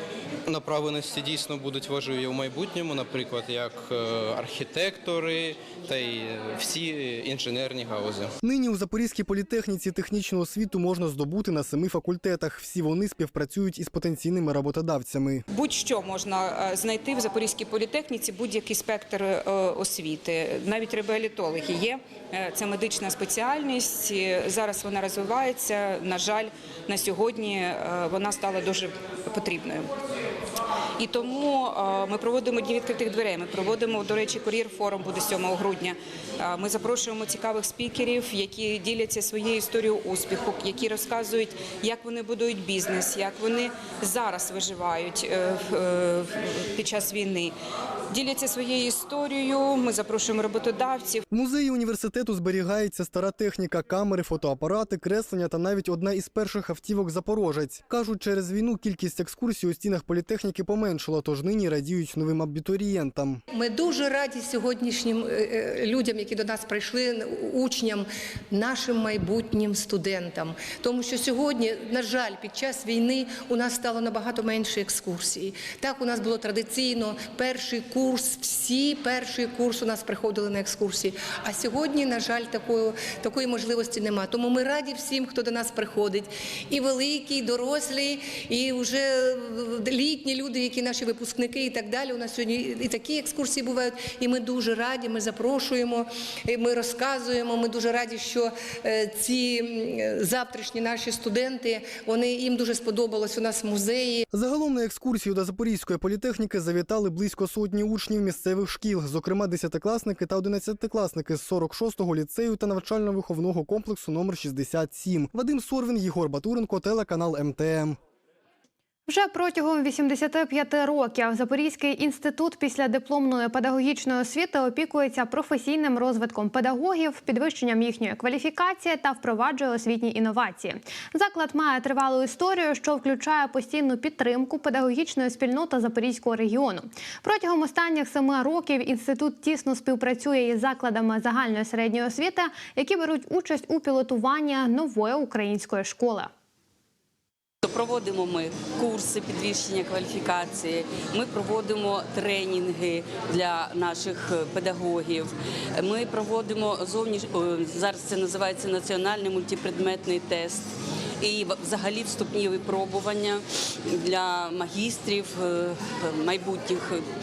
направленості дійсно будуть важливі у майбутньому, наприклад, як е, архітектори та й всі інженерні галузі. Нині у Запорізькій політехніці технічну освіту можна здобути на семи факультетах. Всі вони співпрацюють із потенційними роботодавцями. Будь-що можна е, знайти в Запорізькій політехніці, будь-який спектр е, освіти. Навіть реабілітологи є. Е, Це медична спеціальність. Зараз вона розвивається. На жаль, на сьогодні е, вона стала дуже потрібною. І тому е, ми проводимо дні відкритих дверей. Ми проводимо, до речі, кур'єр форум буде 7 грудня. Е, Ми запрошуємо цікавих спікерів, які діляться своєю історією успіху, які розказують, як вони будують бізнес, як вони зараз виживають е, під час війни. Діляться своєю історією. Ми запрошуємо роботодавців. В музеї університету зберігається стара техніка, камери, фотоапарати, креслення та навіть одна із перших автівок Запорожець. Кажуть, через війну кількість екскурсій у стінах політехніки поменшала. тож нині радіють новим абітурієнтам. Ми дуже раді сьогоднішнім е, е, людям, які до нас прийшли, учням, нашим майбутнім студентам. Тому що сьогодні, на жаль, під час війни у нас стало набагато менше екскурсій. Так, у нас було традиційно перший курс, всі перший курс у нас приходили на екскурсії. А сьогодні, на жаль, такої, такої можливості нема. Тому ми раді всім, хто до нас приходить. І великі, і дорослі, і вже е, літні люди, які наші випускники і так далі. У нас сьогодні і такі екскурсії бувають. І ми дуже раді, ми запрошуємо, ми розказуємо. Ми дуже раді, що е, ці завтрашні наші студенти, вони їм дуже сподобалось у нас музеї. Загалом на екскурсію до Запорізької політехніки завітали близько сотні учнів місцевих шкіл, зокрема десятикласники та одинадцятикласники з 46-го ліцею та навчально-виховного комплексу номер 67. Вадим Сорвін, Єгор Батуренко, телеканал МТМ. Вже протягом 85 років Запорізький інститут після дипломної педагогічної освіти опікується професійним розвитком педагогів, підвищенням їхньої кваліфікації та впроваджує освітні інновації. Заклад має тривалу історію, що включає постійну підтримку педагогічної спільноти Запорізького регіону. Протягом останніх семи років інститут тісно співпрацює із закладами загальної середньої освіти, які беруть участь у пілотуванні нової української школи. Проводимо ми курси підвищення кваліфікації. Ми проводимо тренінги для наших педагогів. Ми проводимо зовніш... зараз це називається національний мультипредметний тест. І взагалі вступні випробування для магістрів, е, майбутніх